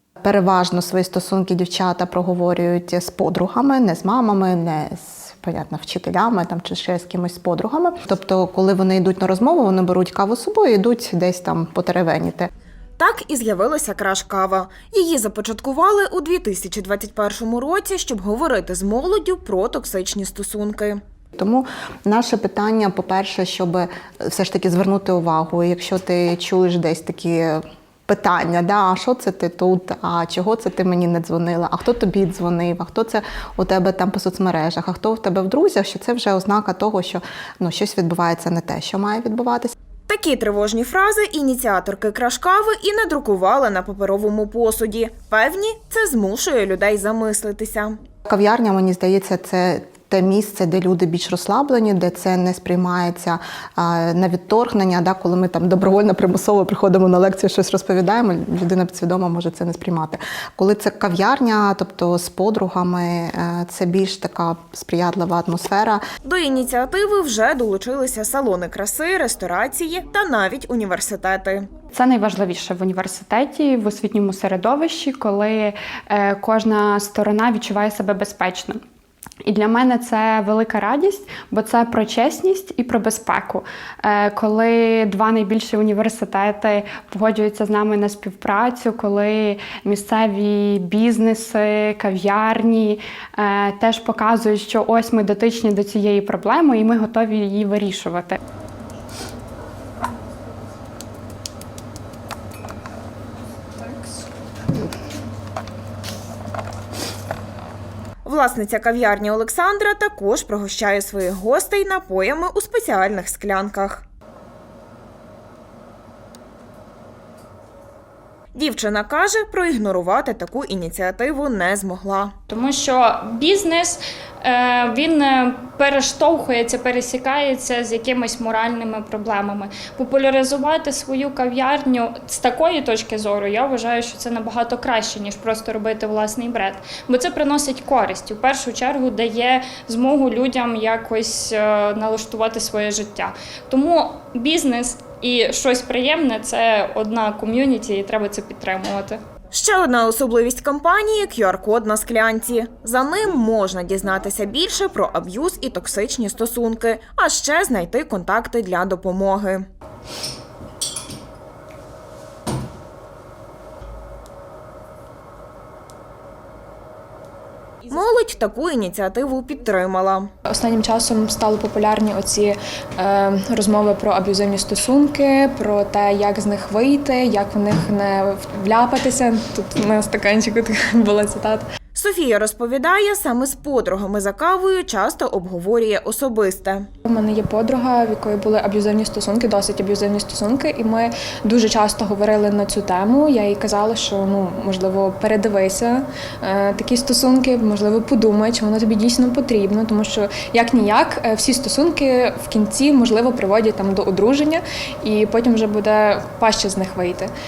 Переважно свої стосунки дівчата проговорюють з подругами, не з мамами, не з понятно, вчителями там чи ще з кимось з подругами. Тобто, коли вони йдуть на розмову, вони беруть каву з собою, і йдуть десь там потеревеніти. Так і з'явилася краш кава. Її започаткували у 2021 році, щоб говорити з молоддю про токсичні стосунки. Тому наше питання, по-перше, щоб все ж таки звернути увагу, якщо ти чуєш десь такі. Питання, да, а що це ти тут? А чого це ти мені не дзвонила? А хто тобі дзвонив? А хто це у тебе там по соцмережах? А хто в тебе в друзях? Що це вже ознака того, що ну щось відбувається не те, що має відбуватися. Такі тривожні фрази ініціаторки крашкави і надрукували на паперовому посуді. Певні, це змушує людей замислитися. Кав'ярня, мені здається, це те місце, де люди більш розслаблені, де це не сприймається на відторгнення. Да, коли ми там добровольно примусово приходимо на лекцію, щось розповідаємо, людина підсвідомо може це не сприймати. Коли це кав'ярня, тобто з подругами, е, це більш така сприятлива атмосфера. До ініціативи вже долучилися салони краси, ресторації та навіть університети. Це найважливіше в університеті, в освітньому середовищі, коли е, кожна сторона відчуває себе безпечно. І для мене це велика радість, бо це про чесність і про безпеку. Е, Коли два найбільші університети погоджуються з нами на співпрацю, коли місцеві бізнеси, кав'ярні е, теж показують, що ось ми дотичні до цієї проблеми, і ми готові її вирішувати. Власниця кав'ярні Олександра також пригощає своїх гостей напоями у спеціальних склянках. Дівчина каже, проігнорувати таку ініціативу не змогла. Тому що бізнес він е, перештовхується, пересікається з якимись моральними проблемами. Популяризувати свою кав'ярню з такої точки зору, я вважаю, що це набагато краще, ніж просто робити власний бренд. Бо це приносить користь. У першу чергу дає змогу людям якось е, налаштувати своє життя. Тому бізнес і щось приємне це одна ком'юніті, і треба це підтримувати. Ще одна особливість кампанії QR-код на склянці. За ним можна дізнатися більше про аб'юз і токсичні стосунки, а ще знайти контакти для допомоги. Молодь таку ініціативу підтримала. Останнім часом стали популярні оці е, розмови про аб'юзивні стосунки, про те, як з них вийти, як в них не вляпатися. Тут на стаканчику така була цитата. Софія розповідає, саме з подругами за кавою часто обговорює особисте. У мене є подруга, в якої були аб'юзивні стосунки, досить аб'юзивні стосунки, і ми дуже часто говорили на цю тему. Я їй казала, що ну можливо передивися е, такі стосунки, можливо, подумай, чи воно тобі дійсно потрібно, тому що як ніяк е, всі стосунки в кінці можливо приводять там до одруження, і потім вже буде важче з них вийти.